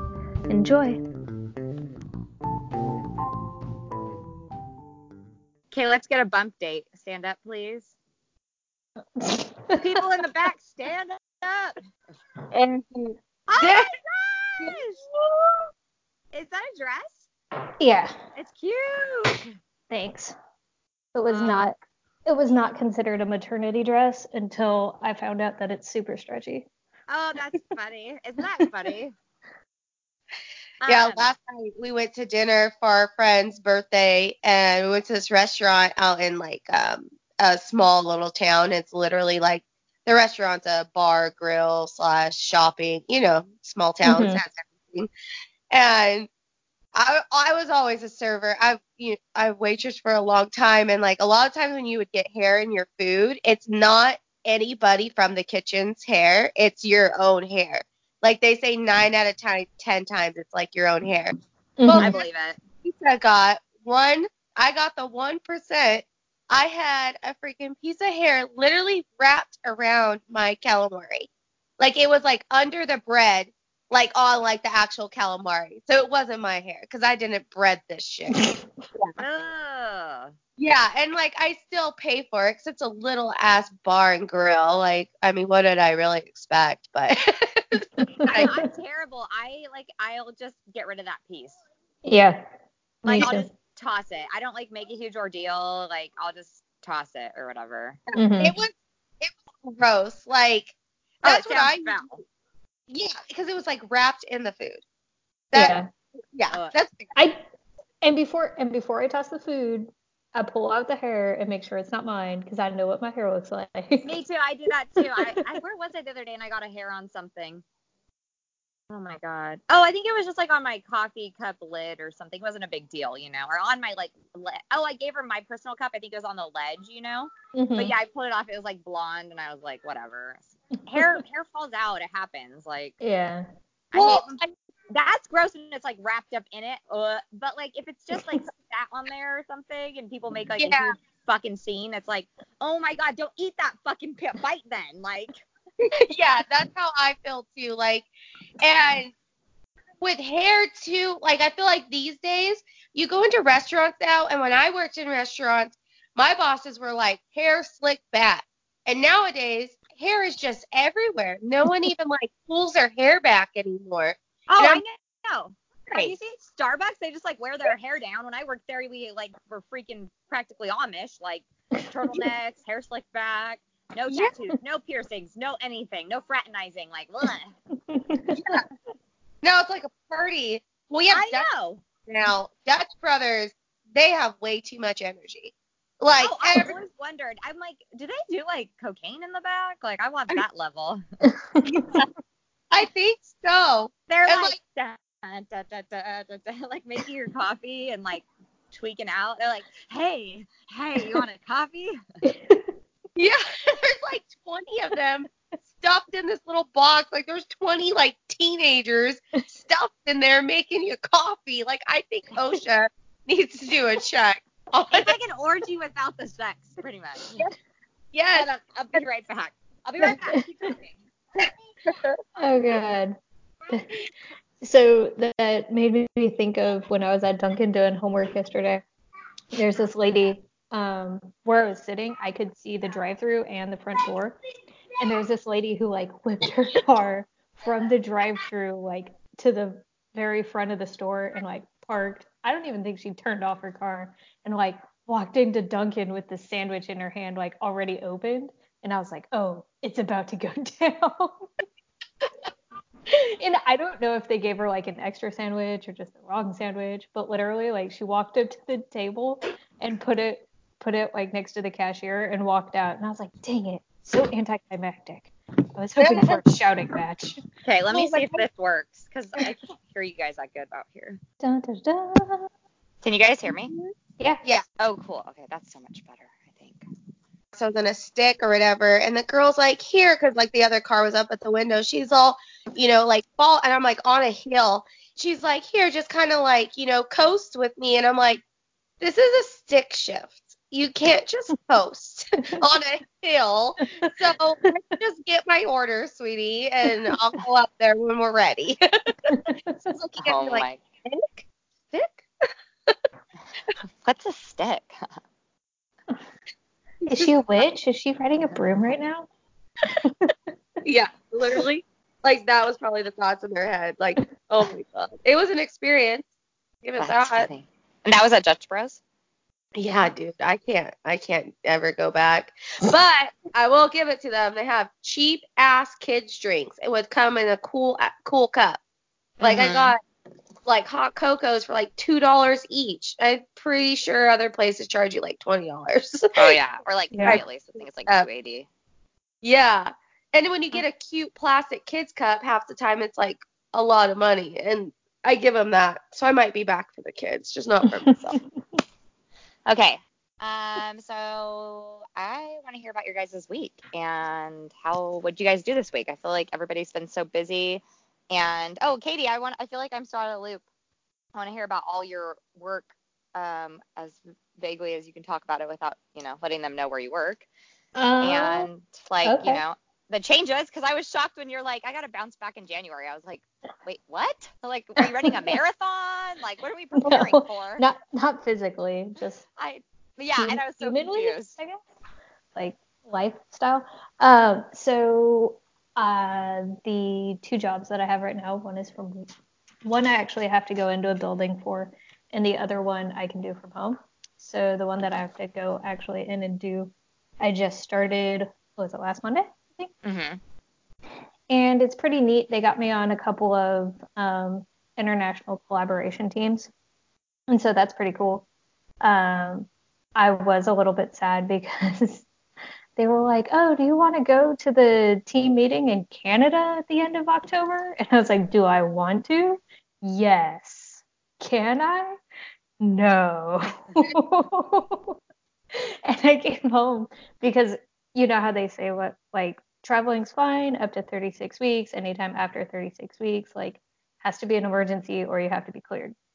Enjoy! Okay, let's get a bump date. Stand up, please. People in the back, stand up. And Oh my gosh! Is that a dress? Yeah, It's cute. thanks. It was Um, not it was not considered a maternity dress until I found out that it's super stretchy. Oh, that's funny. Isn't that funny? yeah, Um, last night we went to dinner for our friend's birthday and we went to this restaurant out in like um a small little town. It's literally like the restaurant's a bar, grill, slash shopping, you know, small towns Mhm. has everything. And I I was always a server. I've you I've waitressed for a long time and like a lot of times when you would get hair in your food, it's not anybody from the kitchen's hair, it's your own hair. Like they say nine out of ten, ten times it's like your own hair. Mhm. I believe it. Pizza got one I got the one percent. I had a freaking piece of hair literally wrapped around my calamari. Like it was like under the bread, like on like the actual calamari. So it wasn't my hair because I didn't bread this shit. Ugh. yeah, and like I still pay for it because it's a little ass bar and grill. Like I mean, what did I really expect? But I, I'm terrible. I like. I'll just get rid of that piece. yeah. Like I'll just toss it. I don't like make a huge ordeal. Like I'll just toss it or whatever. Mhm. it was it was gross. Like Oh, that's it what I sounds foul. Yeah because it was like wrapped in the food. yeah. That, yeah, Ugh. that's I and before and before I toss the food, I pull out the hair and make sure it's not mine because I know what my hair looks like. Me too. I do that too. I, I where was I the other day and I got a hair on something. Oh my god. Oh, I think it was just like on my coffee cup lid or something. It wasn't a big deal, you know, or on my like. Le- oh, I gave her my personal cup. I think it was on the ledge, you know. Mhm. But yeah, I pulled it off. It was like blonde, and I was like, whatever. Hair hair falls out. It happens. Like Yeah. I Well, hate when- that's gross when it's like wrapped up in it. Uh, but like if it's just like sat on there or something, and people make like a huge fucking scene, it's like, oh my god, don't eat that fucking pi- bite then. Like, yeah, that's how I feel too. Like, and with hair too, like I feel like these days you go into restaurants now, and when I worked in restaurants, my bosses were like hair slick back, and nowadays hair is just everywhere. No one even like pulls their hair back anymore. oh, I know. Have you see Starbucks? They just like wear their hair down. When I worked there, we like were freaking practically Amish, like turtlenecks, hair slicked back, no Yeah. tattoos, no piercings, no anything, no fraternizing. Like, ugh. No, it's like a party. We have I Dutch know. now. Dutch brothers, they have way too much energy. Like oh, I every, always wondered. I'm like, do they do like cocaine in the back? Like, I want that level. I think so. They're And, like, da, da, da, da, like making your coffee and like tweaking out. They're like, hey, hey, you want a coffee? Yeah, there's like 20 of them stuffed in this little box. Like there's 20 like teenagers stuffed in there making you coffee. Like I think OSHA needs to do a check. It's like an orgy without the sex, pretty much. yes. Hold on, I'll be right back. I'll be right back. Oh god. So that made me think of when I was at Dunkin' doing homework yesterday. There's this lady um, where I was sitting. I could see the drive-through and the front door, and there's this lady who like whipped her car from the drive-through like to the very front of the store and like parked. I don't even think she turned off her car and like walked into Dunkin' with the sandwich in her hand like already opened. And I was like, oh, it's about to go down. and I don't know if they gave her like an extra sandwich or just the wrong sandwich, but literally like she walked up to the table and put it put it like next to the cashier and walked out. And I was like, dang it, so anticlimactic. I was hoping for a shouting match. Okay, let me Oh see if this works because I can't hear you guys that good out here. Dun, dun, dun. Can you guys hear me? Mm-hmm. Yeah. Yeah. Oh, cool. Okay, that's so much better, I think. So in a stick or whatever, and the girl's like, here, because like the other car was up at the window. She's all, you know, like fall, and I'm like on a hill. She's like, here, just kind of like, you know, coast with me, and I'm like, this is a stick shift. you can't just coast on a hill. So just get my order, sweetie, and I'll go up there when we're ready. so looking at Oh me my. like, stick? Stick? What's a stick? Is she a witch? Is she riding a broom right now? Yeah, literally. Like that was probably the thoughts in their head. Like, oh my god. It was an experience. Give it That's that. funny. And that was at Dutch Bros. Yeah, dude, I can't I can't ever go back. But I will give it to them. They have cheap ass kids drinks. It would come in a cool cool cup. Like I Mhm. got like hot cocos for like two dollars each. I'm pretty sure other places charge you like twenty dollars. Oh yeah, or like Yeah. three at least. I think it's like Uh, 280. yeah. And when you get a cute plastic kids cup, half the time it's like a lot of money. And I give them that. So I might be back for the kids, just not for myself. Okay. Um. So I want to hear about your guys' week and how what you guys do this week. I feel like everybody's been so busy. And oh, Katie, I want. I feel like I'm still out of the loop. I want to hear about all your work, um, as vaguely as you can talk about it without, you know, letting them know where you work. Um, and like, okay. you know, the changes. Because I was shocked when you're like, I got to bounce back in January. I was like, wait, what? Like, are you running a marathon? Like, what are we preparing No, for? not not physically, just I yeah, and I was so humanly, confused. I guess, like lifestyle. Um, so uh, the two jobs that I have right now, one is from one I actually have to go into a building for, and the other one I can do from home. So the one that I have to go actually in and do, I just started. What was it last Monday? I think. Mm-hmm. and it's pretty neat. They got me on a couple of um, international collaboration teams, and so that's pretty cool. Um, I was a little bit sad because they were like, "Oh, do you want to go to the team meeting in Canada at the end of October?" And I was like, "Do I want to? Yes. Can I? No." and I came home because you know how they say what like traveling's fine up to 36 weeks. Anytime after 36 weeks, like has to be an emergency or you have to be cleared.